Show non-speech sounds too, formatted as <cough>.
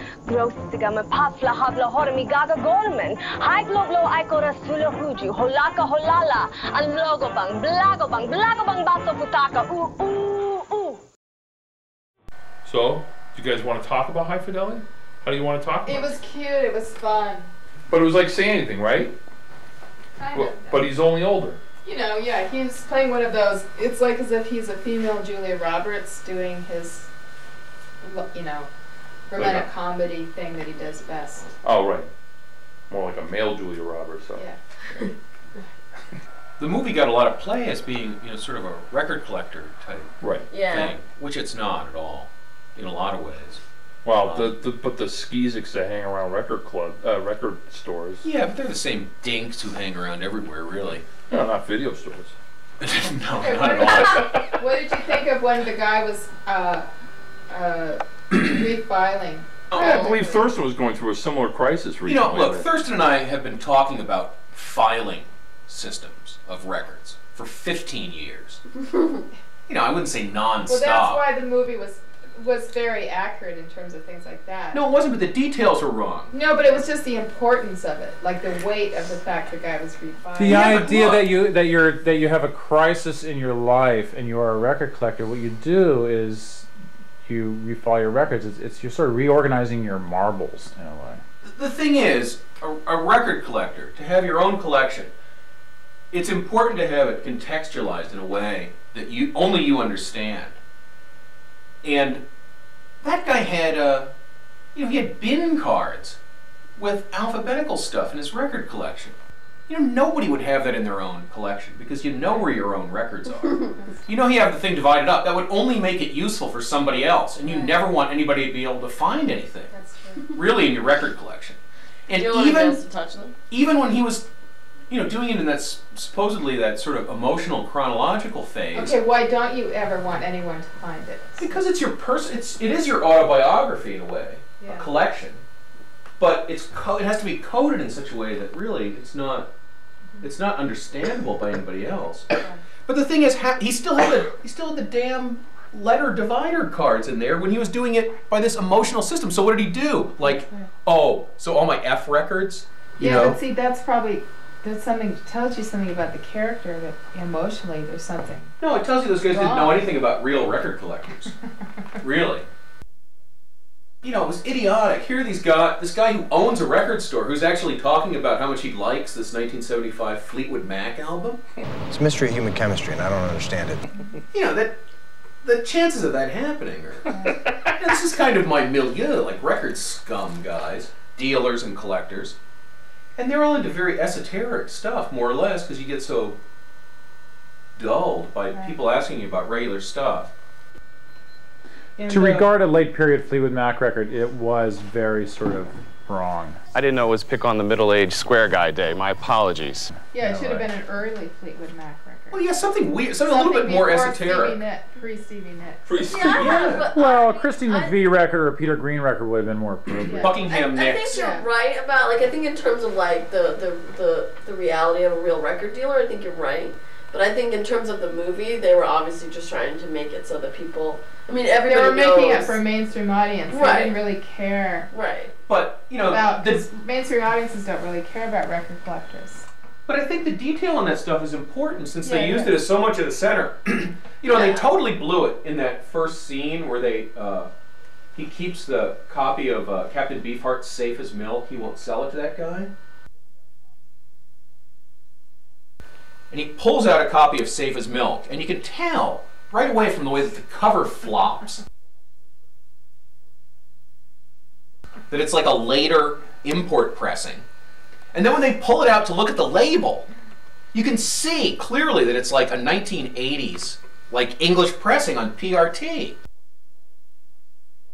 Grossiga Pafla Habla Hormigaga Gorman. High Globlo Ikora Sulahuju. Holaka Holala. And Blagobang, Blagobang Baso Futaka. Ooh, ooh, ooh. So, do you guys want to talk about High Fidelity? How do you want to talk about It was cute. It was fun. But it was like say anything, right? Kind Well, of. but he's only older. You know, yeah, he's playing one of those. It's like as if he's a female Julia Roberts doing his, you know, romantic a- comedy thing that he does best. Oh, right. More like a male Julia Roberts. So. Yeah. <laughs> The movie got a lot of play as being, you know, sort of a record collector type Right. Yeah. thing, which it's not at all, in a lot of ways. Well, the, the but the skeezicks that hang around record club, uh, record stores. Yeah, but they're the same dinks who hang around everywhere, really. No, not video stores. <laughs> <laughs> no, Okay, not what, at all. what did you think of when the guy was uh, uh, <clears throat> refiling? I believe Thurston was going through a similar crisis recently. You know, look, Thurston and I have been talking about filing systems of records for 15 years. <laughs> you know, I wouldn't say nonstop. Well, that's why the movie was was very accurate in terms of things like that. No, it wasn't, but the details were wrong. No, but it was just the importance of it, like the weight of the fact the guy was refiling. The Yeah, idea that you that you're that you have a crisis in your life and you are a record collector, what you do is you refile your records. It's, it's you're sort of reorganizing your marbles in a way. The thing is, a, a record collector, to have your own collection, it's important to have it contextualized in a way that you only you understand. And that guy had uh, you know, he had bin cards with alphabetical stuff in his record collection. You know, nobody would have that in their own collection because you know where your own records are. <laughs> you know, you have the thing divided up. That would only make it useful for somebody else, and you Right. never want anybody to be able to find anything That's true. really in your record collection. And you even to touch them. even when he was, you know, doing it in that s- supposedly that sort of emotional chronological phase, Okay, why don't you ever want anyone to find it? because it's your person, it's it is your autobiography in a way, Yeah. a collection, but it's co- it has to be coded in such a way that really it's not mm-hmm. it's not understandable by anybody else. Yeah. But the thing is, ha- he still had the he still had the damn letter divider cards in there when he was doing it by this emotional system. So what did he do? Like, oh, so all my F records, you yeah, know? but see, that's probably that's something tells you something about the character that emotionally there's something. No, it tells you those guys didn't know anything about real record collectors. <laughs> really. You know, it was idiotic. Here, these guy, this guy who owns a record store, who's actually talking about how much he likes this 1975 Fleetwood Mac album. It's a mystery of human chemistry, and I don't understand it. You know that the chances of that happening are. <laughs> this is kind of my milieu, like record scum guys, dealers and collectors, and they're all into very esoteric stuff, more or less, because you get so dulled by Right. people asking you about regular stuff. And, To uh, regard a late period Fleetwood Mac record, it was very sort of wrong. I didn't know it was pick on the middle-aged square guy day. My apologies. yeah, it should have been an early Fleetwood Mac record. Well, yeah, something weird, something, a little bit more before esoteric. Stevie Nicks, pre Stevie Nicks. Priest- Yeah, I Yeah. Well, I- a Christine I- McVie record or a Peter Green record would have been more appropriate. Yeah. Buckingham I, I think Nicks. you're Yeah. right about like I think in terms of like the, the the the reality of a real record dealer, I think you're right. But I think in terms of the movie, they were obviously just trying to make it so that people. I mean, They everybody were making it for a mainstream audience. Right. They didn't really care right. But you know, about the, mainstream audiences don't really care about record collectors. but I think the detail on that stuff is important since they used yeah. it as so much of the center. <clears throat> you know, they totally blew it in that first scene where they uh, he keeps the copy of uh, Captain Beefheart's safe as milk. He won't sell it to that guy. And he pulls out a copy of Safe as Milk, and you can tell right away from the way that the cover flops that it's like a later import pressing. And then when they pull it out to look at the label, you can see clearly that it's like a 1980s, like English pressing on PRT.